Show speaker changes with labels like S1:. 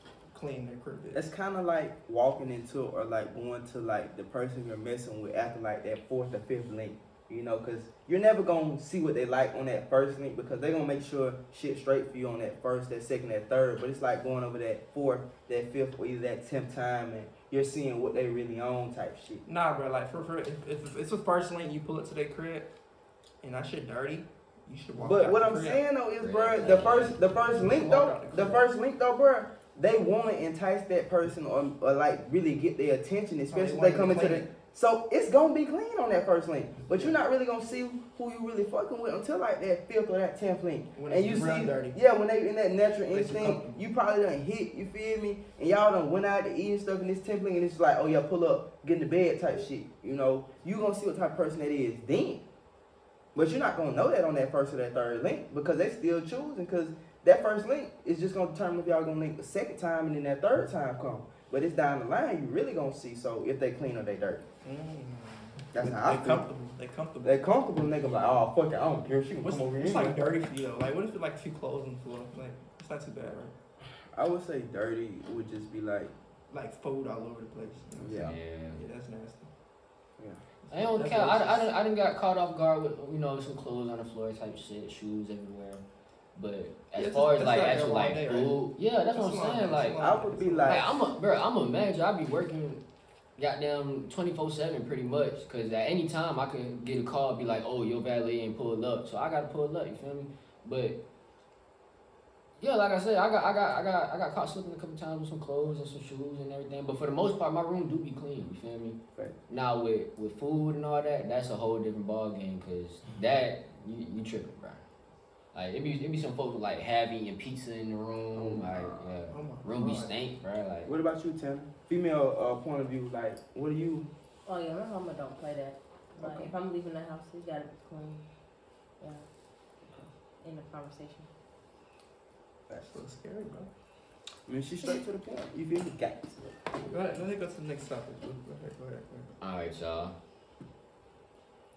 S1: clean their crib is.
S2: It's kind of like walking into or like going to like the person you're messing with after like that fourth or fifth link, you know, because you're never gonna see what they like on that first link because they're gonna make sure shit straight for you on that first, that second, that third. But it's like going over that fourth, that fifth, or either that tenth time, and you're seeing what they really own type shit.
S1: Nah, bro. Like for for if, if it's a first link, you pull it to their crib, and that shit dirty. You should walk.
S2: But
S1: out
S2: what
S1: the
S2: I'm
S1: crib.
S2: saying though is, bro, the first, the first link though, the first link though, bro, they want to entice that person or, or like really get their
S1: Oh,
S2: attention, especially if they come into the. So it's gonna be clean on that first link, but you're not really gonna see who you really fucking with until like that fifth or that tenth link.
S1: When
S2: and
S1: it's
S2: you
S1: real
S2: see,
S1: dirty.
S2: yeah, when they in that natural
S1: Makes you
S2: instinct,
S1: comfortable.
S2: you probably done hit. You feel me? And y'all done went out to eat and stuff, and this tenth link, and it's like, oh yeah, pull up, get in the bed type shit. You know, you gonna see what type of person that is then. But you're not gonna know that on that first or that third link because they still choosing because that first link is just gonna determine if y'all gonna link the second time and then that third time come. But it's down the line you really gonna see so if they clean or they dirty.
S1: Mm.
S2: That's how
S1: They
S2: I feel.
S1: comfortable. They comfortable.
S2: That comfortable nigga like, oh fuck it, I don't care. She can
S1: What's,
S2: come over
S1: it's
S2: here.
S1: like dirty for you though. Like, what if it like two clothes on the floor? Like, it's not too bad, right?
S2: I would say dirty would just be like,
S1: Like food all over the place. You know what I'm
S2: yeah,
S1: saying? Yeah, that's nasty.
S2: yeah.
S3: I don't
S1: That's
S3: care. I,
S1: racist.
S3: I, done- I didn't got caught off guard with you know some clothes on the floor type shit, shoes everywhere. But as
S1: Yeah,
S3: far as
S1: that's-
S3: like
S1: that's
S3: actual
S1: not
S3: like
S1: every day, right?
S3: food, yeah, that's, what
S1: It's
S3: I'm
S1: long,
S3: saying.
S1: it's
S3: Like,
S1: long,
S2: I would be
S1: it's
S2: like-
S3: like I'm a bro, I'm a manager. I be working, goddamn twenty four seven pretty much. Cause at any time I could get a call, be like, oh your valet ain't pulled up, so I gotta pull up. You feel me? But yeah, like I said, I got I got I got I got caught slipping a couple times with some clothes and some shoes and everything. But for the most part, my room do be clean. You feel me?
S2: Right.
S3: Now with with food and all that, that's a whole different ball game. Cause that you you tripping, bro. Like it be it be some folks with, like having and pizza in the room,
S2: Oh,
S3: like
S2: nah.
S3: yeah.
S1: Oh my
S3: Room be
S1: God.
S3: stank, bro. Like
S2: What about you, Tim? Female uh, point of view, like, what do you?
S4: Oh yeah, my mama don't play that. Like
S2: Okay.
S4: if I'm leaving the house, it gotta be clean. Yeah. In the conversation.
S1: That's so scary, bro.
S2: I mean, she's straight to the point. You feel me? Got it.
S1: Go ahead, let me go to the next topic. Go ahead, go ahead, go
S3: All right, y'all.